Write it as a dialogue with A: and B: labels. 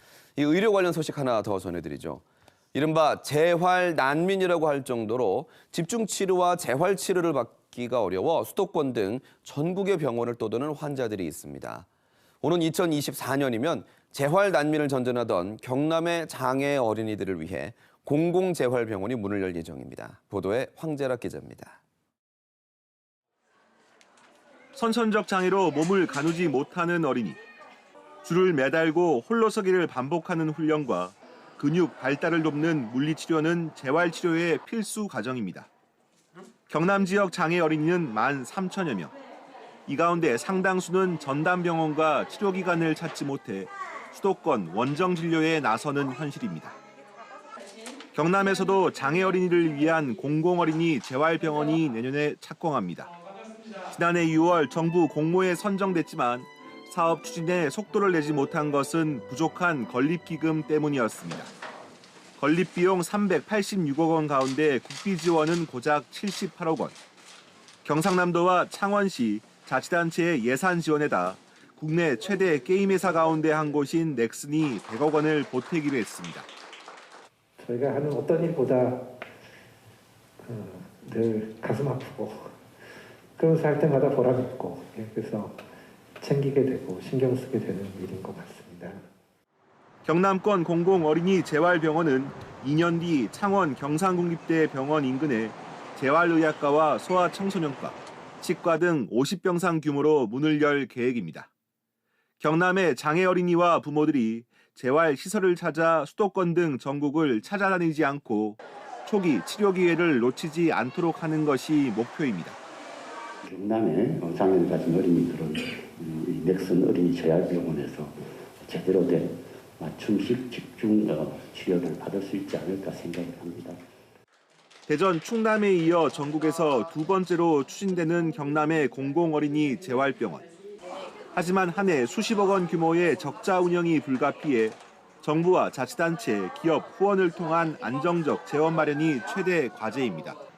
A: 이 의료 관련 소식 하나 더 전해드리죠. 이른바 재활 난민이라고 할 정도로 집중 치료와 재활 치료를 받기가 어려워 수도권 등 전국의 병원을 떠도는 환자들이 있습니다. 오는 2024년이면 재활 난민을 전전하던 경남의 장애 어린이들을 위해 공공재활병원이 문을 열 예정입니다. 보도에 황재락 기자입니다.
B: 선천적 장애로 몸을 가누지 못하는 어린이. 줄을 매달고 홀로 서기를 반복하는 훈련과 근육 발달을 돕는 물리치료는 재활치료의 필수 과정입니다. 경남 지역 장애 어린이는 만 3천여 명. 이 가운데 상당수는 전담병원과 치료기관을 찾지 못해 수도권 원정 진료에 나서는 현실입니다. 경남에서도 장애 어린이를 위한 공공어린이 재활병원이 내년에 착공합니다. 지난해 6월 정부 공모에 선정됐지만 사업 추진에 속도를 내지 못한 것은 부족한 건립기금 때문이었습니다. 건립 비용 386억 원 가운데 국비 지원은 고작 78억 원. 경상남도와 창원시 자치단체의 예산 지원에다 국내 최대 게임 회사 가운데 한 곳인 넥슨이 100억 원을 보태기로 했습니다.
C: 저희가 하는 어떤 일보다 어, 늘 가슴 아프고 그러면서 할 때마다 보람 있고 예, 그래서 챙기게 되고 신경 쓰게 되는 일인 것 같습니다.
B: 경남권 공공어린이 재활병원은 2년 뒤 창원 경상국립대 병원 인근에 재활의학과와 소아청소년과, 치과 등 50병상 규모로 문을 열 계획입니다. 경남의 장애 어린이와 부모들이 재활 시설을 찾아 수도권 등 전국을 찾아다니지 않고 초기 치료 기회를 놓치지 않도록 하는 것이 목표입니다.
D: 경남의 장애를 가진 어린이들은 이 넥슨 어린이 재활병원에서 제대로 된 맞춤식 집중 어, 치료를 받을 수 있지 않을까 생각을 합니다.
B: 대전 충남에 이어 전국에서 두 번째로 추진되는 경남의 공공어린이 재활병원. 하지만 한 해 수십억 원 규모의 적자 운영이 불가피해 정부와 자치단체, 기업 후원을 통한 안정적 재원 마련이 최대 과제입니다.